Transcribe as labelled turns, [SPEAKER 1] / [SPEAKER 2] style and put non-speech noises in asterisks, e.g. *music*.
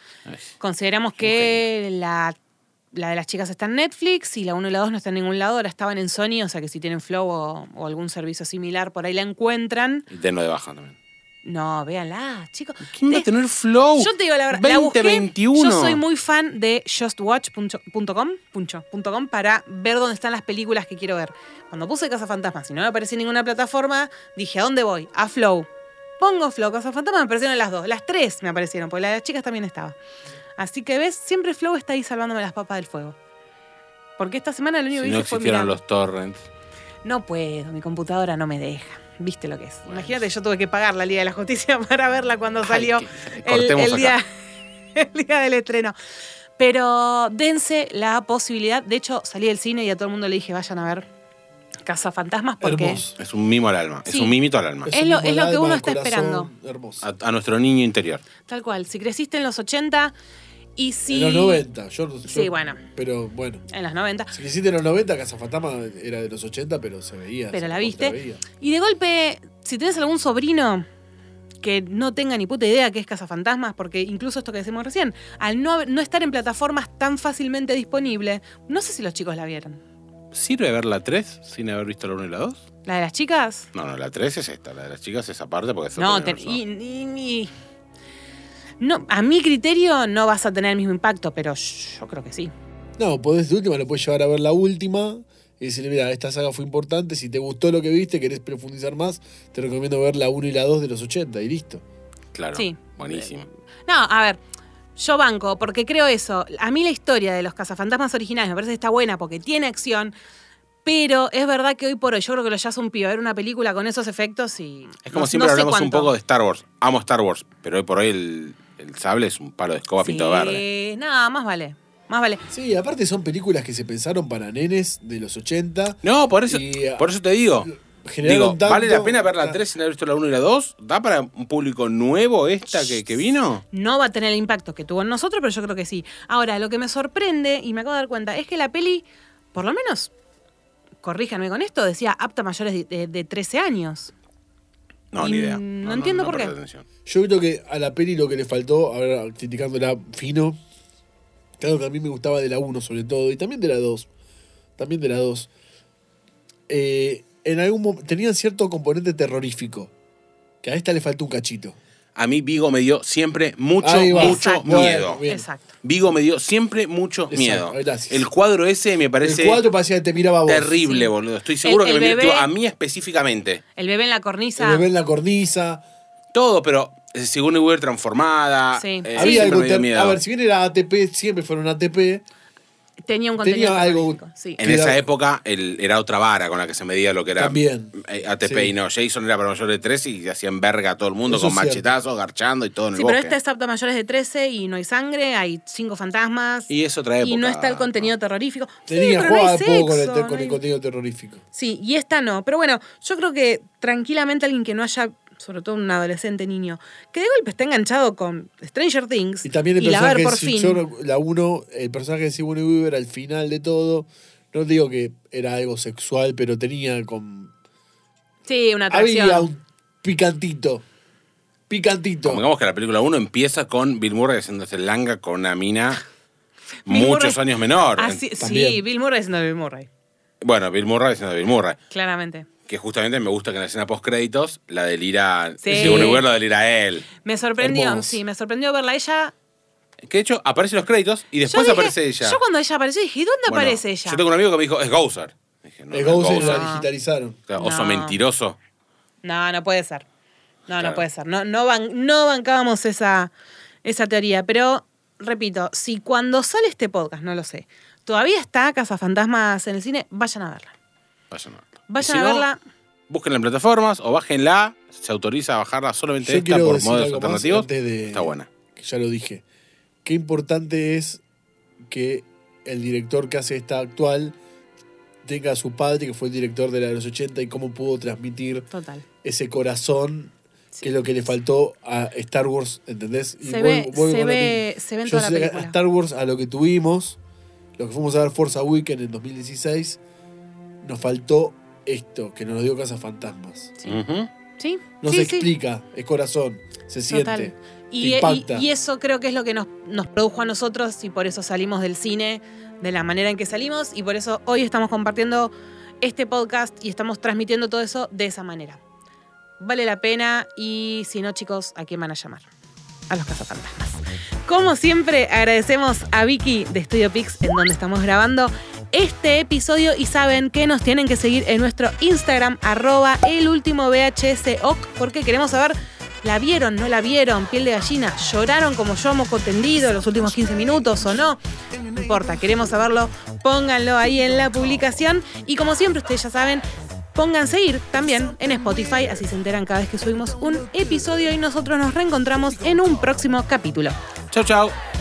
[SPEAKER 1] Ay.
[SPEAKER 2] Consideramos que la, la de las chicas está en Netflix y la 1 y la 2 no está en ningún lado, ahora estaban en Sony, o sea que si tienen Flow o, o algún servicio similar por ahí la encuentran.
[SPEAKER 1] Y tenlo de baja también.
[SPEAKER 2] No, véanla, chicos.
[SPEAKER 1] ¿Quién va a
[SPEAKER 2] Es-
[SPEAKER 1] tener flow?
[SPEAKER 2] Yo te digo la verdad, la busqué.
[SPEAKER 1] 2021.
[SPEAKER 2] Yo soy muy fan de justwatch.com puncho, punto com, para ver dónde están las películas que quiero ver. Cuando puse Casa Fantasmas y no me aparecía en ninguna plataforma, dije, ¿a dónde voy? A Flow. Pongo Flow, Casa Fantasmas, me aparecieron las dos. Las tres me aparecieron, porque la de las chicas también estaba. Así que ves, siempre Flow está ahí salvándome las papas del fuego. Porque esta semana lo único
[SPEAKER 1] Si
[SPEAKER 2] que
[SPEAKER 1] no
[SPEAKER 2] hice fue
[SPEAKER 1] existieran
[SPEAKER 2] mirar.
[SPEAKER 1] los torrents.
[SPEAKER 2] No puedo, mi computadora no me deja. Viste lo que es.
[SPEAKER 1] Bueno.
[SPEAKER 2] Imagínate, yo tuve que pagar la Liga de la Justicia *laughs* para verla cuando salió
[SPEAKER 1] Ay, que-
[SPEAKER 2] el,
[SPEAKER 1] cortemos
[SPEAKER 2] el
[SPEAKER 1] acá.
[SPEAKER 2] día, *laughs* el día del estreno. Pero dense la posibilidad. De hecho, salí del cine y a todo el mundo le dije, vayan a ver Casa Fantasmas
[SPEAKER 3] Tec.
[SPEAKER 2] porque
[SPEAKER 3] Hermoso.
[SPEAKER 1] Es un mimo al alma. Es
[SPEAKER 2] Sí.
[SPEAKER 1] un mimito al alma.
[SPEAKER 2] Es lo-
[SPEAKER 3] un
[SPEAKER 2] es lo que
[SPEAKER 3] alma,
[SPEAKER 2] uno está
[SPEAKER 3] corazón,
[SPEAKER 2] esperando.
[SPEAKER 3] Hermoso.
[SPEAKER 1] A, a nuestro niño interior.
[SPEAKER 2] tal cual, si creciste en los 80 y si...
[SPEAKER 3] En los 90. Yo, no-
[SPEAKER 2] Sí,
[SPEAKER 3] yo-
[SPEAKER 2] bueno.
[SPEAKER 3] Pero bueno.
[SPEAKER 2] En los 90.
[SPEAKER 3] Si quisiste en los 90, Casa Fantasma era de los 80, pero se veía.
[SPEAKER 2] Pero
[SPEAKER 3] se
[SPEAKER 2] la viste.
[SPEAKER 3] veía.
[SPEAKER 2] Y de golpe, si tenés algún sobrino que no tenga ni puta idea qué es Cazafantasmas, porque incluso esto que decimos recién, al no, no estar en plataformas tan fácilmente disponible, no sé si los chicos la vieron.
[SPEAKER 1] ¿Sirve ver la 3 sin haber visto la 1 y la 2?
[SPEAKER 2] ¿La de las chicas?
[SPEAKER 1] No, no, la 3 es esta. La de las chicas es aparte porque es
[SPEAKER 2] No,
[SPEAKER 1] otro
[SPEAKER 2] te-
[SPEAKER 1] universo.
[SPEAKER 2] y- y- y- no, a mi criterio no vas a tener el mismo impacto, pero yo creo que sí.
[SPEAKER 3] No, podés de última, lo podés llevar a ver la última y decirle, mira, esta saga fue importante, si te gustó lo que viste, querés profundizar más, te recomiendo ver la 1 y la 2 de los 80 y listo.
[SPEAKER 1] Claro.
[SPEAKER 2] Sí. Eh,
[SPEAKER 1] Buenísimo.
[SPEAKER 2] No, a ver, yo banco, porque creo eso. A mí la historia de los cazafantasmas originales me parece que está buena porque tiene acción, pero es verdad que hoy por hoy yo creo que lo ya es un pibe ver una película con esos efectos y.
[SPEAKER 1] Es como
[SPEAKER 2] no-
[SPEAKER 1] siempre
[SPEAKER 2] no sé
[SPEAKER 1] hablamos un
[SPEAKER 2] cuánto.
[SPEAKER 1] poco de Star Wars. Amo Star Wars, pero hoy por hoy el, el sable es un palo de escoba pintado verde.
[SPEAKER 2] Sí, nada, más vale. Más vale.
[SPEAKER 3] Sí, aparte son películas que se pensaron para nenes de los 80.
[SPEAKER 1] No, por eso,
[SPEAKER 3] Y, ah,
[SPEAKER 1] por eso te digo.
[SPEAKER 3] generaron
[SPEAKER 1] Digo, ¿vale
[SPEAKER 3] tanto-
[SPEAKER 1] la pena ver la
[SPEAKER 3] Ah.
[SPEAKER 1] 3 sin haber visto la 1 y la 2? ¿Da para un público nuevo esta que, que vino?
[SPEAKER 2] No va a tener el impacto que tuvo en nosotros, pero yo creo que sí. Ahora, lo que me sorprende, y me acabo de dar cuenta, es que la peli, por lo menos, corríjanme con esto, decía apta a mayores de- de- de 13 años.
[SPEAKER 1] No,
[SPEAKER 2] Y
[SPEAKER 1] ni idea.
[SPEAKER 2] no entiendo por qué.
[SPEAKER 1] presté atención.
[SPEAKER 3] Yo creo que a la peli lo que le faltó, ahora criticándola fino, claro que a mí me gustaba de la 1 sobre todo, y también de la 2. También de la 2. Eh, en algún mo- tenían cierto componente terrorífico, que a esta le faltó un cachito.
[SPEAKER 1] A mí Vigo me dio siempre mucho,
[SPEAKER 3] Ahí va.
[SPEAKER 1] mucho
[SPEAKER 2] Exacto.
[SPEAKER 1] miedo.
[SPEAKER 3] Bueno, bien.
[SPEAKER 2] Exacto.
[SPEAKER 1] Vigo me dio siempre mucho
[SPEAKER 3] Exacto,
[SPEAKER 1] miedo.
[SPEAKER 3] gracias.
[SPEAKER 1] El cuadro ese me parece
[SPEAKER 3] el 4 parecía que te miraba a vos.
[SPEAKER 1] terrible,
[SPEAKER 2] Sí.
[SPEAKER 1] boludo. Estoy seguro
[SPEAKER 2] El-
[SPEAKER 1] que
[SPEAKER 2] el
[SPEAKER 1] me
[SPEAKER 2] bebé-
[SPEAKER 1] metió a mí específicamente.
[SPEAKER 2] El bebé en la
[SPEAKER 3] El
[SPEAKER 2] cornisa.
[SPEAKER 3] bebé en la cornisa.
[SPEAKER 1] Todo, pero eh, según Uber transformada.
[SPEAKER 2] Sí.
[SPEAKER 1] eh,
[SPEAKER 3] Había
[SPEAKER 1] siempre
[SPEAKER 3] algo
[SPEAKER 1] me dio
[SPEAKER 3] ter-
[SPEAKER 1] miedo.
[SPEAKER 3] A ver, si bien era ATP, siempre fueron ATP.
[SPEAKER 2] Tenía un
[SPEAKER 3] Tenía
[SPEAKER 2] contenido.
[SPEAKER 3] algo-
[SPEAKER 2] pornográfico, Sí.
[SPEAKER 1] En
[SPEAKER 3] Que
[SPEAKER 1] esa
[SPEAKER 3] era-
[SPEAKER 1] época el- era otra vara con la que se medía lo que era
[SPEAKER 3] También,
[SPEAKER 1] eh, ATP
[SPEAKER 3] sí.
[SPEAKER 1] y no. Jason era para mayores de 13 y hacían verga a todo el mundo
[SPEAKER 3] Eso
[SPEAKER 1] con
[SPEAKER 3] es cierto.
[SPEAKER 1] machetazos, garchando y todo en el
[SPEAKER 2] Sí, pero
[SPEAKER 1] bosque.
[SPEAKER 2] esta es apta a mayores de 13 y no hay sangre, hay cinco fantasmas.
[SPEAKER 1] Y es otra época.
[SPEAKER 2] y no está el contenido terrorífico. sí,
[SPEAKER 3] Tenía
[SPEAKER 2] pero no
[SPEAKER 3] jugaba
[SPEAKER 2] hay
[SPEAKER 3] un poco con el,
[SPEAKER 2] sexo,
[SPEAKER 3] te-
[SPEAKER 2] no
[SPEAKER 3] con el
[SPEAKER 2] hay-
[SPEAKER 3] contenido terrorífico.
[SPEAKER 2] Sí, y esta no. Pero bueno, yo creo que tranquilamente alguien que no haya, sobre todo un adolescente niño, que de golpe está enganchado con Stranger Things
[SPEAKER 3] Y también el
[SPEAKER 2] la va a
[SPEAKER 3] personaje
[SPEAKER 2] ver por
[SPEAKER 3] de
[SPEAKER 2] fin.
[SPEAKER 3] Sir- yo, la uno, el personaje de Sigourney Weaver al final de todo, no digo que era algo sexual, pero tenía con
[SPEAKER 2] Sí, una
[SPEAKER 3] había
[SPEAKER 2] atracción.
[SPEAKER 3] un picantito. Picantito.
[SPEAKER 1] Convengamos que la película 1 empieza con Bill Murray haciéndose el langa con una mina
[SPEAKER 2] *laughs* Bill
[SPEAKER 1] muchos
[SPEAKER 2] Murray-
[SPEAKER 1] años menor. eh.
[SPEAKER 2] Ah, sí,
[SPEAKER 3] también.
[SPEAKER 2] sí, Bill Murray siendo Bill Murray,
[SPEAKER 1] Bueno, Bill Murray siendo Bill Murray.
[SPEAKER 2] claramente.
[SPEAKER 1] Que justamente me gusta que en la escena post-créditos la delira.
[SPEAKER 2] Sí.
[SPEAKER 1] Sigourney Weaver la delira a él.
[SPEAKER 2] Me sorprendió,
[SPEAKER 3] Hermoso.
[SPEAKER 2] sí, me sorprendió verla a ella.
[SPEAKER 1] Que de hecho aparecen los créditos y después
[SPEAKER 2] Yo dije-
[SPEAKER 1] aparece ella.
[SPEAKER 2] Yo cuando ella apareció dije, ¿dónde
[SPEAKER 1] Bueno,
[SPEAKER 2] aparece ella?
[SPEAKER 1] Yo tengo un amigo que me dijo, es Gowser. Dije, no,
[SPEAKER 3] el
[SPEAKER 1] no es
[SPEAKER 3] Ghost
[SPEAKER 1] Gowser.
[SPEAKER 3] la digitalizaron.
[SPEAKER 1] O sea, Oso
[SPEAKER 2] No.
[SPEAKER 1] mentiroso.
[SPEAKER 2] No, no puede ser. No, no
[SPEAKER 1] Claro.
[SPEAKER 2] puede ser. No, no, ban- no bancábamos esa, esa teoría. Pero, repito, si cuando sale este podcast, no lo sé, todavía está Casa Fantasmas en el cine, vayan a verla.
[SPEAKER 1] Vayan a verla.
[SPEAKER 2] Vayan
[SPEAKER 1] Y si
[SPEAKER 2] a
[SPEAKER 1] no,
[SPEAKER 2] verla.
[SPEAKER 1] Búsquenla en plataformas o bájenla. Se autoriza a bajarla solamente
[SPEAKER 3] Yo
[SPEAKER 1] esta
[SPEAKER 3] quiero
[SPEAKER 1] por
[SPEAKER 3] decir
[SPEAKER 1] modos
[SPEAKER 3] algo más
[SPEAKER 1] alternativos.
[SPEAKER 3] antes de-
[SPEAKER 1] Está buena.
[SPEAKER 3] que ya lo dije. Qué importante es que el director que hace esta actual tenga a su padre, que fue el director de la de los 80, y cómo pudo transmitir
[SPEAKER 2] Total.
[SPEAKER 3] ese corazón
[SPEAKER 2] Sí.
[SPEAKER 3] que es lo que le faltó a Star Wars, ¿entendés? Y
[SPEAKER 2] Se
[SPEAKER 3] vuelvo-
[SPEAKER 2] ve- se
[SPEAKER 3] vuelvo con lo
[SPEAKER 2] ve-
[SPEAKER 3] mismo.
[SPEAKER 2] se ve en
[SPEAKER 3] Yo
[SPEAKER 2] toda la
[SPEAKER 3] sé que
[SPEAKER 2] película.
[SPEAKER 3] A Star Wars, a lo que tuvimos, lo que fuimos a ver Forza Weekend en 2016, nos faltó esto, que nos dio Casa Fantasmas.
[SPEAKER 2] Sí.
[SPEAKER 1] Ujú.
[SPEAKER 2] Sí,
[SPEAKER 3] No
[SPEAKER 2] sí,
[SPEAKER 3] se
[SPEAKER 2] sí,
[SPEAKER 3] explica, es corazón, se siente.
[SPEAKER 2] total. Y,
[SPEAKER 3] te impacta.
[SPEAKER 2] y- y eso creo que es lo que nos, nos produjo a nosotros y por eso salimos del cine de la manera en que salimos y por eso hoy estamos compartiendo este podcast y estamos transmitiendo todo eso de esa manera. Vale la pena y si no, chicos, ¿a quién van a llamar? A los cazafantasmas. Como siempre, agradecemos a Vicky de Studio Pix, en donde estamos grabando este episodio. Y saben que nos tienen que seguir en nuestro Instagram, arroba el último VHS OC, porque queremos saber. ¿La vieron? ¿No la vieron? ¿Piel de gallina? ¿Lloraron como yo, moco tendido, los últimos 15 minutos o no? No importa, queremos saberlo. Pónganlo ahí en la publicación. Y como siempre, ustedes ya saben, Pónganse a ir también en Spotify, así se enteran cada vez que subimos un episodio y nosotros nos reencontramos en un próximo capítulo.
[SPEAKER 1] Chau, chau.